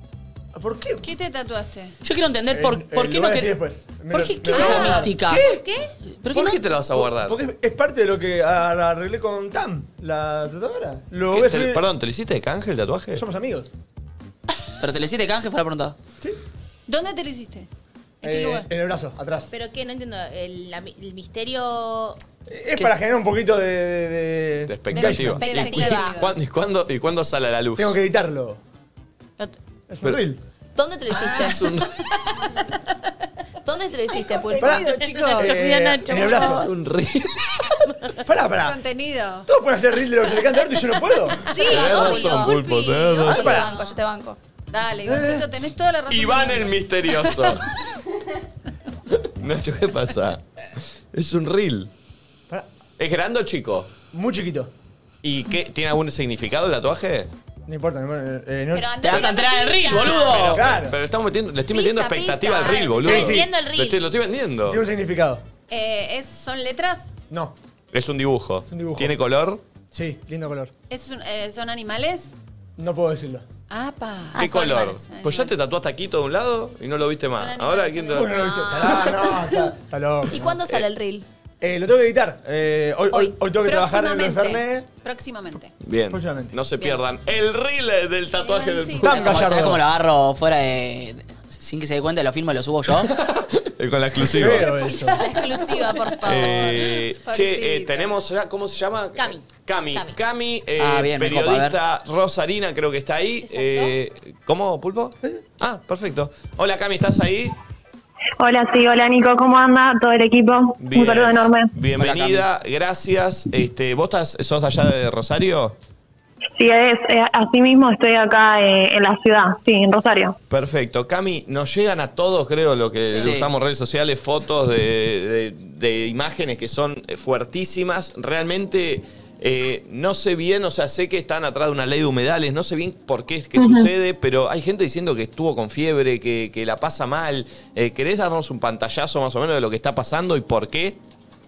¿Por qué? ¿Qué te tatuaste? Yo quiero entender por, Eh, por eh, qué lo no voy a que- decir después. Me ¿Por lo- qué me qué es lo- esa me lo- mística? ¿Qué? ¿Pero ¿Por qué te la vas a guardar? Porque es- es parte de lo que ar- arreglé con Tam, la tatuadora. Lo ¿Qué voy a te- subir- Perdón, ¿te lo hiciste de canje el tatuaje? Somos amigos. Pero te le hiciste canje, fue la pregunta. ¿Dónde te lo hiciste? ¿En qué Eh, lugar? En el brazo, atrás. Pero qué, no entiendo. El, la- el misterio. Es para generar un poquito de... de, de- De expectativa. engagement. De ¿Y, expectativa. cuándo, y cuándo- y cuándo sale a la luz? Tengo que editarlo. Es un Pero- reel. ¿Dónde te lo hiciste? ¿Dónde te lo hiciste, Pulpo? Pará. Eh, en el brazo. un reel. Pará, pará. Contenido. Todos pueden hacer reel de lo que se le canta a Orto y yo no puedo. Ah, Sí, Tenés obvio. razón, Pulpo, Pulpi, tenés obvio, razón. Yo te banco, yo te banco. Dale, Ivancito, tenés toda la razón. Iván el misterioso. Nacho, ¿qué pasa? Es un reel. Pará. ¿Es grande o chico? Muy chiquito. ¿Y qué? ¿Tiene algún significado el tatuaje? No importa. no- eh, no- Te vas a entrar en el reel, Pero, boludo. Claro. pero estamos metiendo, le estoy metiendo Pista, expectativa pista. al reel, Ya boludo. entiendo el reel. Lo estoy, lo estoy vendiendo. Tiene un significado. Eh, es, ¿Son letras? No. Es un dibujo. un dibujo. ¿Tiene color? Sí, lindo color. Es un- eh, ¿Son animales? Ah, No puedo decirlo. ¡Apa! ¿Qué color? Pues ya te tatuaste aquí todo de un lado y no lo viste más. Ahora, ¿quién te Bueno, no, lo viste. Pará, no, está, está loco. ¿Y Ah, cuándo sale el reel? Eh, lo tengo que editar. Eh, hoy, hoy- hoy tengo que trabajar en lo enfermé. Próximamente. Próximamente. Bien. No se pierdan el reel del tatuaje del ¿Sabes cómo- ¿Sabes cómo lo agarro fuera de. sin que se dé cuenta, lo filmo y lo subo yo? Eh, Con la exclusiva. La exclusiva, por favor. Eh, che, eh, Pobrecito. tenemos, ya- ¿cómo se llama? Cami. Cami. Cami, eh, Ah, bien, me copa, periodista rosarina, creo que está ahí. Eh, ¿Cómo, Pulpo? Ah, perfecto. Hola, Cami, ¿estás ahí? Hola, sí, hola Nico, ¿cómo anda todo el equipo? Bien. Un saludo enorme. Bienvenida, gracias. Este, ¿Vos estás, sos de allá de Rosario? Sí, es, eh, así mismo estoy acá eh, en la ciudad, sí, en Rosario. Perfecto. Cami, nos llegan a todos, creo, lo que Sí. usamos redes sociales, fotos de, de- de imágenes que son fuertísimas. Realmente eh, no sé bien, o sea, sé que están atrás de una ley de humedales, no sé bien por qué es que Ujú. sucede, pero hay gente diciendo que estuvo con fiebre, que, que la pasa mal. Eh, ¿Querés darnos un pantallazo más o menos de lo que está pasando y por qué?